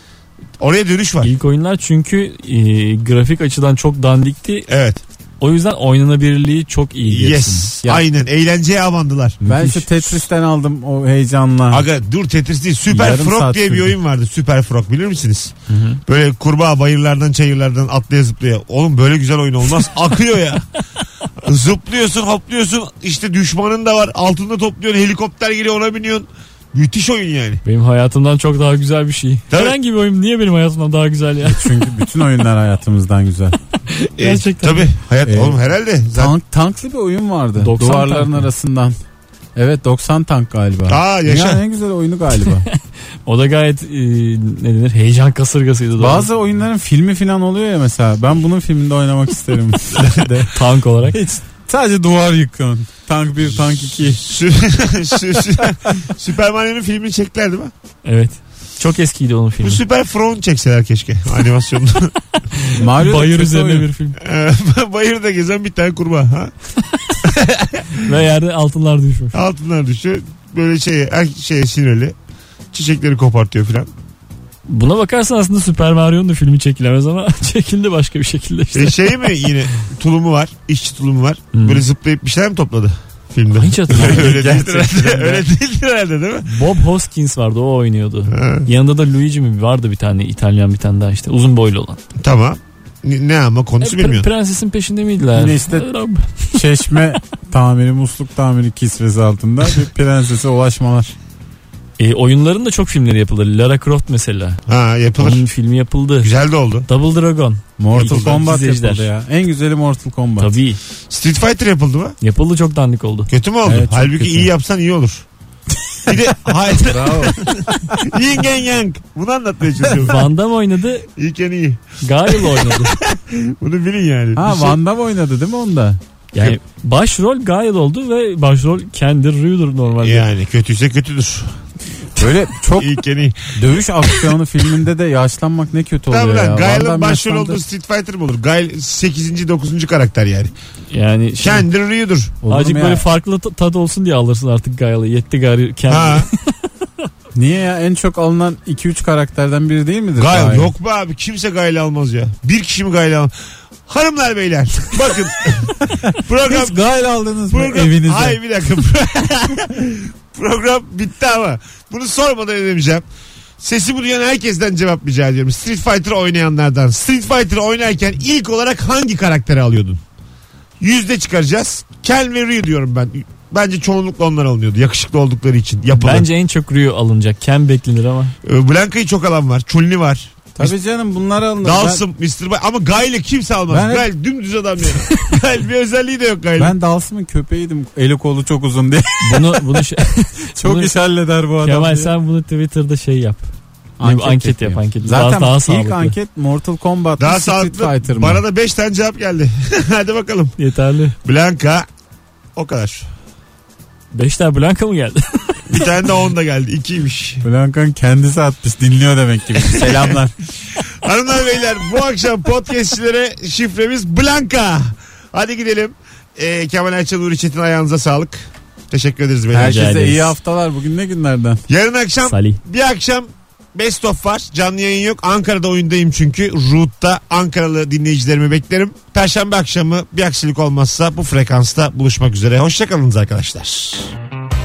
Oraya dönüş var. İlk oyunlar çünkü e, grafik açıdan çok dandikti. Evet. O yüzden oynanabilirliği çok iyi. diyorsun. Yes. Ya- Aynen. Eğlenceye abandılar. Ben şu Tetris'ten aldım o heyecanla. Aga dur Tetris değil. Süper Yarım Frog saat diye bir sürdü. oyun vardı. Süper Frog bilir misiniz? Böyle kurbağa bayırlardan çayırlardan atlaya zıplaya. Oğlum böyle güzel oyun olmaz. Akıyor ya. Zıplıyorsun hopluyorsun. İşte düşmanın da var. Altında topluyorsun. Helikopter geliyor ona biniyorsun. Müthiş oyun yani. Benim hayatımdan çok daha güzel bir şey. Tabii. Herhangi bir oyun niye benim hayatımdan daha güzel ya? Çünkü bütün oyunlar hayatımızdan güzel. Gerçekten. E, tabii. Hayat Ee, oğlum herhalde. Zaten... Tank, tanklı bir oyun vardı. 90 Duvarların tank mı? arasından. Evet 90 tank galiba. Aa, yaşa. Dünyanın en güzel oyunu galiba. O da gayet e, ne denir heyecan kasırgasıydı. doğru. Bazı oyunların filmi falan oluyor ya mesela. Ben bunun filminde oynamak isterim. De. tank olarak. Hiç sadece duvar yıkın. Tank 1, tank 2. Sü- sü- sü- Süper Mario'nun filmini çektiler değil mi? Evet. Çok eskiydi onun filmi. şey- Bu Süper Frog'un çekseler keşke animasyonda. Mario da Bayır kötü üzerine oyun. bir film. Ee, Bayırda gezen bir tane kurbağa. Ha? Ve yerde altınlar düşmüş. er, Altınlar düşüyor. Böyle şey, her şeye sinirli. Çiçekleri şey, kopartıyor filan. Buna bakarsan aslında Süper Mario'nun da filmi çekilemez ama çekildi başka bir şekilde işte. E şey mi yine tulumu var. işçi tulumu var. Hmm. Böyle zıplayıp bir şeyler mi topladı filmde? Hiç hatırlamıyorum. Öyle değildir Gerçekten herhalde. de. Öyle değildir herhalde değil mi? Bob Hoskins vardı o oynuyordu. Ha, Yanında da Luigi mi vardı bir tane İtalyan bir tane daha işte uzun boylu olan. tamam. Ne, ne ama E, konusu pre- bilmiyorum. prensesin peşinde miydiler? E, Yine işte- Çeşme tamiri, musluk tamiri kisvesi altında bir prensese ulaşmalar. E, oyunların da çok filmleri yapılır. Lara Croft mesela. Ha yapılır. Onun filmi yapıldı. Güzel de oldu. Double Dragon. Mortal İlk Kombat izleyiciler. yapıldı ya. En güzeli Mortal Kombat. Tabii. Street Fighter yapıldı mı? Yapıldı çok dandik oldu. Kötü mü oldu? Evet, çok Halbuki kötü. iyi yapsan iyi olur. Bir de hayır. Bravo. Yin yang yang. Bunu anlatmaya çalışıyorum. Van Damme oynadı. İyiken iyi. Gail oynadı. Bunu bilin yani. Ha Bir şey- Van Damme oynadı değil mi onda? Yani başrol Gail oldu ve başrol kendi Ryu'dur normalde. Yani kötüyse kötüdür. Böyle çok İyiken iyi. dövüş aksiyonu filminde de yaşlanmak ne kötü oluyor Tamam ya. lan Van Gail'in Damme başrol yaşlandı. olduğu Street Fighter mı olur? Gail 8. 9. karakter yani. Yani şey, Kendi Ryu'dur. Olur mu Azıcık ya? böyle farklı ta- tadı olsun diye alırsın artık Gail'ı. Yetti Gail kendi. Ha. Niye ya en çok alınan 2-3 karakterden biri değil midir? Gail yok be abi kimse Gail almaz ya. Bir kişi mi Gail almaz? Hanımlar beyler bakın program Hiç Gail aldınız mı program evinize? Hayır bir dakika. program bitti ama bunu sormadan edemeyeceğim. Sesi bu dünyanın herkesten cevap rica ediyorum. Street Fighter oynayanlardan. Street Fighter oynarken ilk olarak hangi karakteri alıyordun? Yüzde çıkaracağız. Kel ve Ryu diyorum ben. Bence çoğunlukla onlar alınıyordu. Yakışıklı oldukları için. Yapılı. Bence en çok Ryu alınacak. Ken beklenir ama. Ee, Blanca'yı çok alan var. Chun-Li var. Tabii canım bunlar alınır. Ben, Dalsın, Mr. Bay. Ama Gail'i kimse almaz. Ben- Gail dümdüz adam yani. Gail bir özelliği de yok Gail'in. ben Dalsım'ın köpeğiydim. Eli kolu çok uzun diye. Bunu bunu şey- çok Bunu- iş halleder bu adam. Kemal diye. sen bunu Twitter'da şey yap. Anket, yap yapayım. anket. Zaten daha, daha ilk sağlıklı. anket Mortal Kombat Daha mı Street sağlıklı. Fighter mı? Bana da 5 tane cevap geldi. Hadi bakalım. Yeterli. Blanka o kadar. Beş tane Blanka mı geldi? Bir tane de 10 da geldi. 2'ymiş. Blanka'nın kendisi atmış dinliyor demek ki. Selamlar. Hanımlar beyler bu akşam podcastçilere şifremiz Blanka. Hadi gidelim. Ee, Kemal Ayçal Uğur Çetin ayağınıza sağlık. Teşekkür ederiz beyler. Rica Herkese iyi ederiz. haftalar. Bugün ne günlerden? Yarın akşam Salih. bir akşam Best of var. Canlı yayın yok. Ankara'da oyundayım çünkü. Root'ta Ankaralı dinleyicilerimi beklerim. Perşembe akşamı bir aksilik olmazsa bu frekansta buluşmak üzere. Hoşçakalınız arkadaşlar.